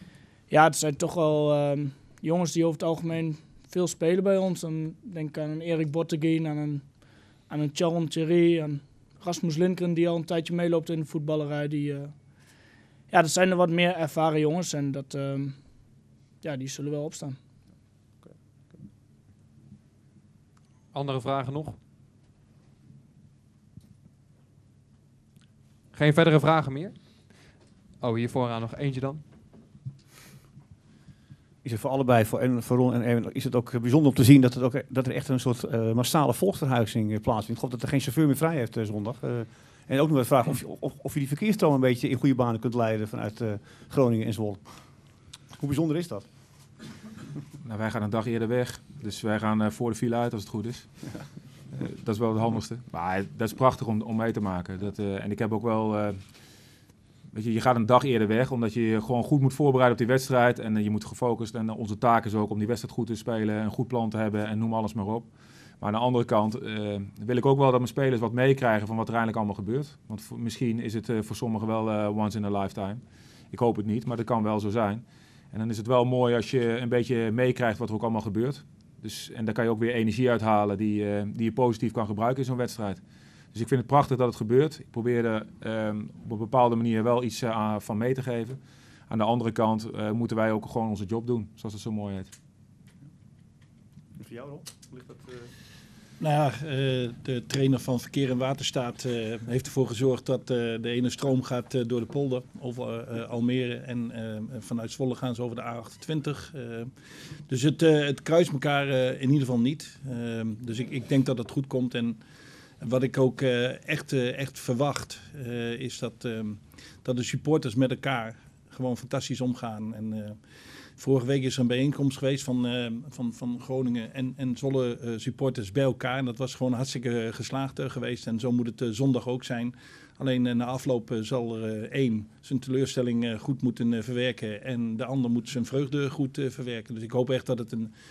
ja, het zijn toch wel uh, jongens die over het algemeen veel spelen bij ons. Dan denk ik aan een Erik Botteguin, aan een, aan een Thierry, aan Rasmus Lindgren die al een tijdje meeloopt in de voetballerij. Die, uh, ja, dat zijn er wat meer ervaren jongens en dat, uh, ja, die zullen wel opstaan. Andere vragen nog? Geen verdere vragen meer? Oh, hier vooraan nog eentje dan. Is het voor allebei, voor, en, voor Ron en Erwin, is het ook bijzonder om te zien dat, het ook, dat er echt een soort uh, massale volksverhuizing uh, plaatsvindt. Ik geloof dat er geen chauffeur meer vrij heeft uh, zondag. en ook nog de vraag of, of, of, je die verkeersstroom een beetje in goede banen kunt leiden vanuit Groningen en Zwolle. Hoe bijzonder is dat? Nou, wij gaan een dag eerder weg, dus wij gaan voor de file uit als het goed is. Ja. dat is wel het handigste. Maar dat is prachtig om, om mee te maken. Dat, en ik heb ook wel Weet je, je gaat een dag eerder weg, omdat je je gewoon goed moet voorbereiden op die wedstrijd. En uh, je moet gefocust. En uh, onze taak is ook om die wedstrijd goed te spelen, een goed plan te hebben en noem alles maar op. Maar aan de andere kant uh, wil ik ook wel dat mijn spelers wat meekrijgen van wat er eigenlijk allemaal gebeurt. Want misschien is het voor sommigen wel once in a lifetime. Ik hoop het niet, maar dat kan wel zo zijn. En dan is het wel mooi als je een beetje meekrijgt wat er ook allemaal gebeurt. Dus, en daar kan je ook weer energie uithalen die, die je positief kan gebruiken in zo'n wedstrijd. Dus ik vind het prachtig dat het gebeurt. Ik probeer er um, op een bepaalde manier wel iets uh, van mee te geven. Aan de andere kant uh, moeten wij ook gewoon onze job doen, zoals het zo mooi heet. Voor jou, Rob? Ligt dat... Uh... Nou ja, uh, de trainer van Verkeer en Waterstaat uh, heeft ervoor gezorgd dat uh, de ene stroom gaat door de polder over Almere en vanuit Zwolle gaan ze over de A28. dus het, het kruist elkaar in ieder geval niet. dus ik, ik denk dat het goed komt en wat ik ook uh, echt, uh, echt verwacht, uh, is dat, ehm, dat de supporters met elkaar gewoon fantastisch omgaan. En vorige week is er een bijeenkomst geweest van, van, van Groningen en, en Zwolle supporters bij elkaar. En dat was gewoon hartstikke geslaagd geweest. En zo moet het zondag ook zijn. Alleen na afloop zal er één zijn teleurstelling goed moeten verwerken. En de ander moet zijn vreugde goed verwerken. Dus ik hoop echt dat het een,